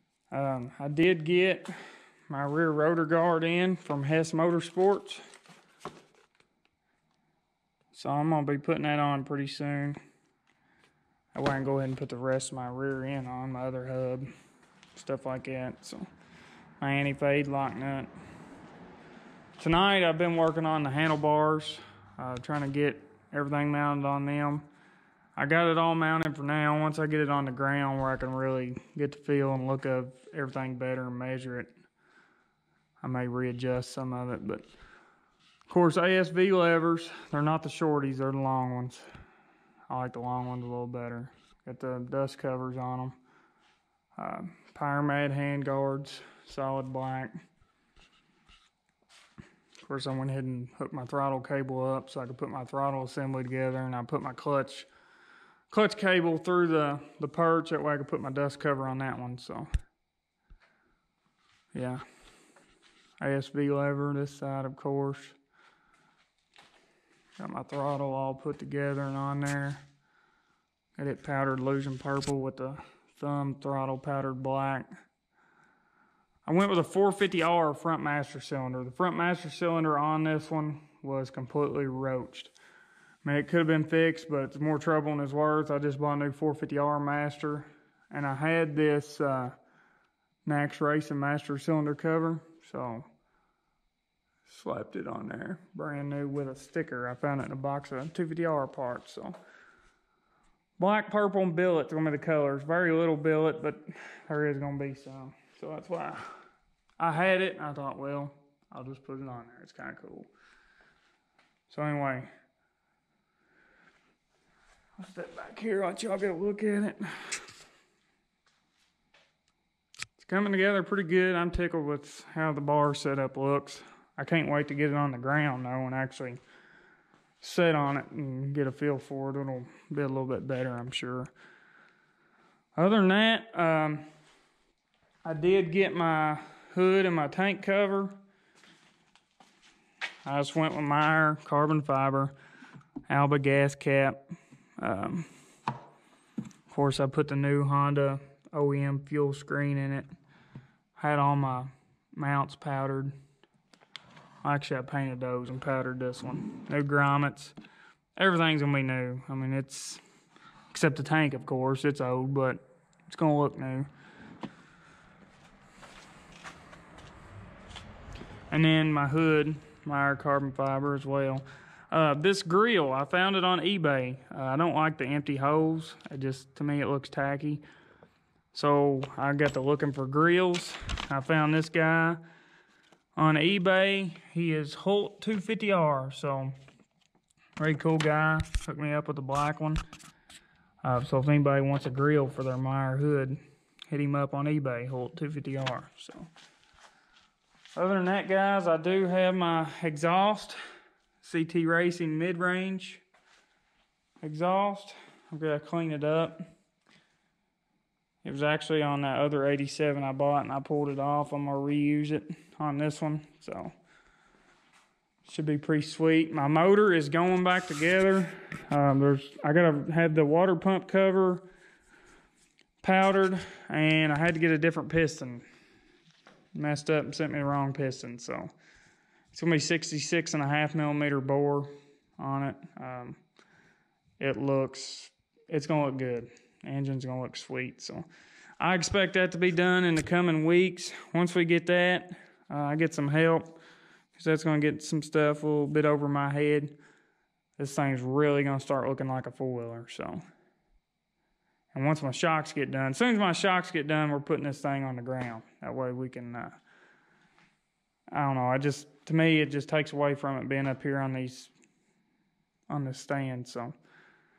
Um, I did get my rear rotor guard in from Hess Motorsports. So I'm going to be putting that on pretty soon. That way I can go ahead and put the rest of my rear end on, my other hub, stuff like that. So my anti-fade lock nut. Tonight I've been working on the handlebars, uh, trying to get everything mounted on them. I got it all mounted for now. Once I get it on the ground where I can really get the feel and look of everything better and measure it, I may readjust some of it. But of course, ASV levers, they're not the shorties, they're the long ones. I like the long ones a little better. Got the dust covers on them. Uh, Pyramid hand guards, solid black. Of course, I went ahead and hooked my throttle cable up so I could put my throttle assembly together and I put my clutch clutch cable through the, the perch. That way I could put my dust cover on that one. So, yeah. ASV lever this side, of course. Got my throttle all put together and on there. Got it powdered illusion purple with the thumb throttle powdered black. I went with a 450R front master cylinder. The front master cylinder on this one was completely roached. I mean, it could have been fixed, but it's more trouble than it's worth. I just bought a new 450R Master, and I had this uh, Nax Racing Master cylinder cover, so slapped it on there, brand new with a sticker. I found it in a box of 250R parts, so. Black, purple, and billet's gonna be the colors. Very little billet, but there is gonna be some. So that's why I had it, I thought, well, I'll just put it on there. It's kind of cool. So anyway, Step back here, let y'all get a look at it. It's coming together pretty good. I'm tickled with how the bar setup looks. I can't wait to get it on the ground though and actually sit on it and get a feel for it. It'll be a little bit better, I'm sure. Other than that, um, I did get my hood and my tank cover. I just went with Meyer carbon fiber, Alba gas cap, um, of course, I put the new Honda OEM fuel screen in it. Had all my mounts powdered. Actually, I painted those and powdered this one. New grommets. Everything's gonna be new. I mean, it's except the tank, of course. It's old, but it's gonna look new. And then my hood, Meyer carbon fiber as well. Uh, this grill, I found it on eBay. Uh, I don't like the empty holes. It just, to me, it looks tacky. So I got to looking for grills. I found this guy on eBay. He is Holt 250R. So very cool guy. Hooked me up with the black one. Uh, so if anybody wants a grill for their Meyer hood, hit him up on eBay, Holt 250R. So other than that, guys, I do have my exhaust. CT Racing mid-range exhaust. I'm gonna clean it up. It was actually on that other 87 I bought and I pulled it off. I'm gonna reuse it on this one. So should be pretty sweet. My motor is going back together. Um, there's I gotta have the water pump cover powdered and I had to get a different piston. Messed up and sent me the wrong piston. So it's gonna be 66 and a half millimeter bore on it. Um, it looks, it's gonna look good. engine's gonna look sweet. So I expect that to be done in the coming weeks. Once we get that, uh, I get some help because that's gonna get some stuff a little bit over my head. This thing's really gonna start looking like a four wheeler. So. And once my shocks get done, as soon as my shocks get done, we're putting this thing on the ground. That way we can, uh, I don't know, I just to me, it just takes away from it being up here on these on the stand. So,